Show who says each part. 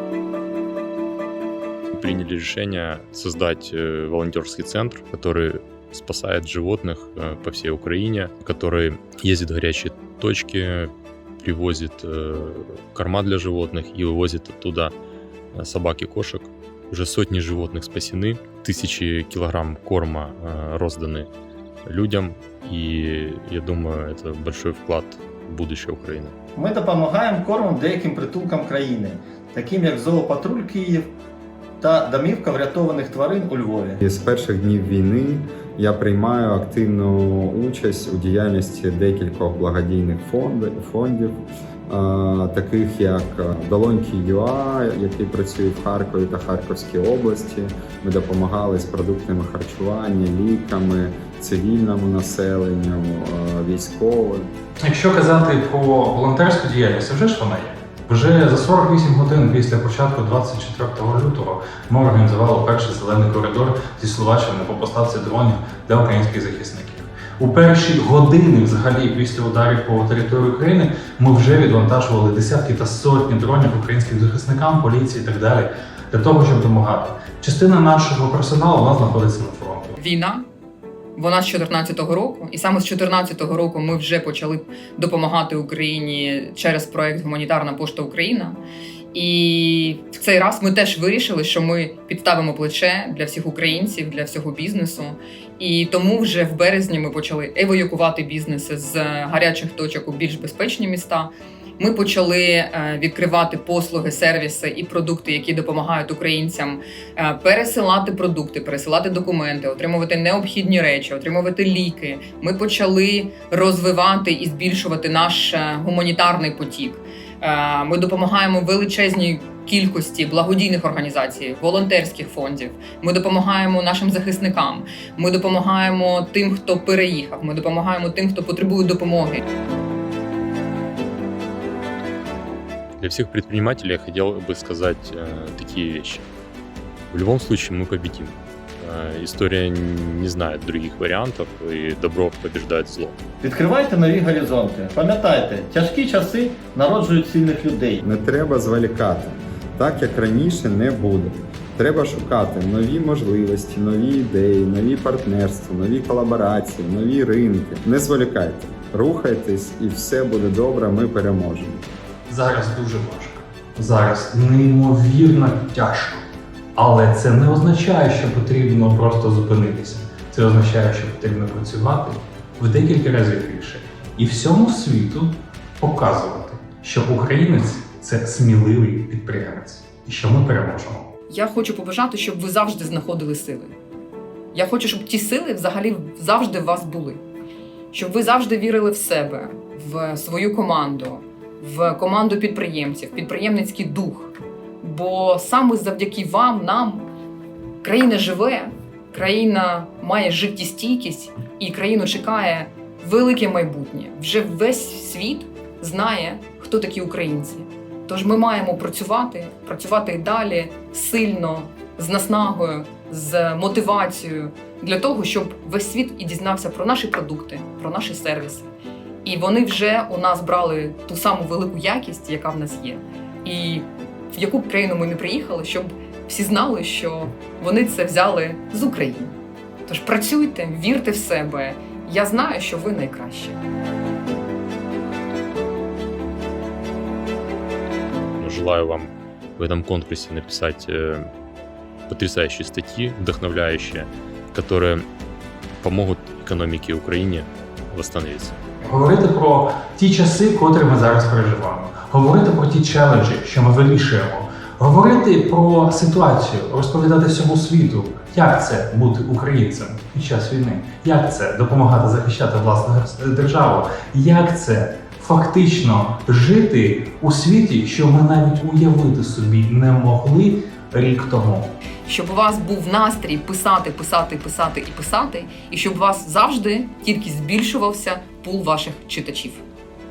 Speaker 1: приняли решение создать э, волонтерский центр, который спасает животных э, по всей Украине, который ездит в горячие точки, привозит э, корма для животных и вывозит оттуда собак и кошек. Уже сотни животных спасены, тысячи килограмм корма розданы людям, и я думаю, это большой вклад в будущее Украины.
Speaker 2: Ми допомагаємо кормом деяким притулкам країни, таким як Зоопатруль Київ, та домівка врятованих тварин у Львові.
Speaker 3: І з перших днів війни я приймаю активну участь у діяльності декількох благодійних фондів, е, таких як Долоньки ЮА, який працює в Харкові та Харківській області. Ми допомагали з продуктами харчування, ліками, цивільному населенню, е, військовим.
Speaker 4: Якщо казати про волонтерську діяльність, вже ж вона є. Вже за 48 годин після початку 24 лютого ми організували перший зелений коридор зі Словаччини по поставці дронів для українських захисників. У перші години, взагалі, після ударів по території України, ми вже відвантажували десятки та сотні дронів українським захисникам, поліції і так далі, для того, щоб допомагати. Частина нашого персоналу у нас знаходиться на фронті.
Speaker 5: Війна. Вона з 14-го року, і саме з 14-го року ми вже почали допомагати Україні через проект Гуманітарна пошта Україна. І в цей раз ми теж вирішили, що ми підставимо плече для всіх українців, для всього бізнесу. І тому вже в березні ми почали евакуювати бізнеси з гарячих точок у більш безпечні міста. Ми почали е, відкривати послуги, сервіси і продукти, які допомагають українцям е, пересилати продукти, пересилати документи, отримувати необхідні речі, отримувати ліки. Ми почали розвивати і збільшувати наш е, гуманітарний потік. Ми допомагаємо величезній кількості благодійних організацій, волонтерських фондів. Ми допомагаємо нашим захисникам. Ми допомагаємо тим, хто переїхав. Ми допомагаємо тим, хто потребує допомоги.
Speaker 1: Для всех предпринимателей я хотел бы сказать э, такие вещи. В любом случае мы победим. Э, Історія не знає других варіантів, і добро побіждає зло.
Speaker 2: Відкривайте нові горизонти. Пам'ятайте, тяжкі часи народжують сильних людей.
Speaker 3: Не треба зволікати, так як раніше не буде. Треба шукати нові можливості, нові ідеї, нові партнерства, нові колаборації, нові ринки. Не зволікайте, рухайтесь і все буде добре. Ми переможемо.
Speaker 4: Зараз дуже важко. Зараз неймовірно тяжко. Але це не означає, що потрібно просто зупинитися. Це означає, що потрібно працювати в декілька разів більше. І всьому світу показувати, що українець це сміливий підприємець, і що ми переможемо.
Speaker 5: Я хочу побажати, щоб ви завжди знаходили сили. Я хочу, щоб ті сили взагалі завжди в вас були. Щоб ви завжди вірили в себе, в свою команду, в команду підприємців, підприємницький дух. Бо саме завдяки вам, нам, країна живе, країна має життєстійкість і країну чекає велике майбутнє. Вже весь світ знає, хто такі українці. Тож ми маємо працювати, працювати далі сильно, з наснагою, з мотивацією для того, щоб весь світ і дізнався про наші продукти, про наші сервіси. І вони вже у нас брали ту саму велику якість, яка в нас є. І в яку б країну ми не приїхали, щоб всі знали, що вони це взяли з України. Тож працюйте, вірте в себе. Я знаю, що ви найкраще.
Speaker 1: Желаю вам в этом конкурсі написати э, потрясающие статьи, вдохновляющие, которые помогут экономике Украине восстановиться.
Speaker 4: Говорити про ті часи, котрі ми зараз переживаємо, говорити про ті челенджі, що ми вирішуємо, говорити про ситуацію, розповідати всьому світу, як це бути українцем під час війни, як це допомагати захищати власну державу, як це фактично жити у світі, що ми навіть уявити собі не могли рік тому.
Speaker 5: щоб у вас був настрій писати, писати, писати і писати, і щоб у вас завжди тільки збільшувався пул ваших читачів.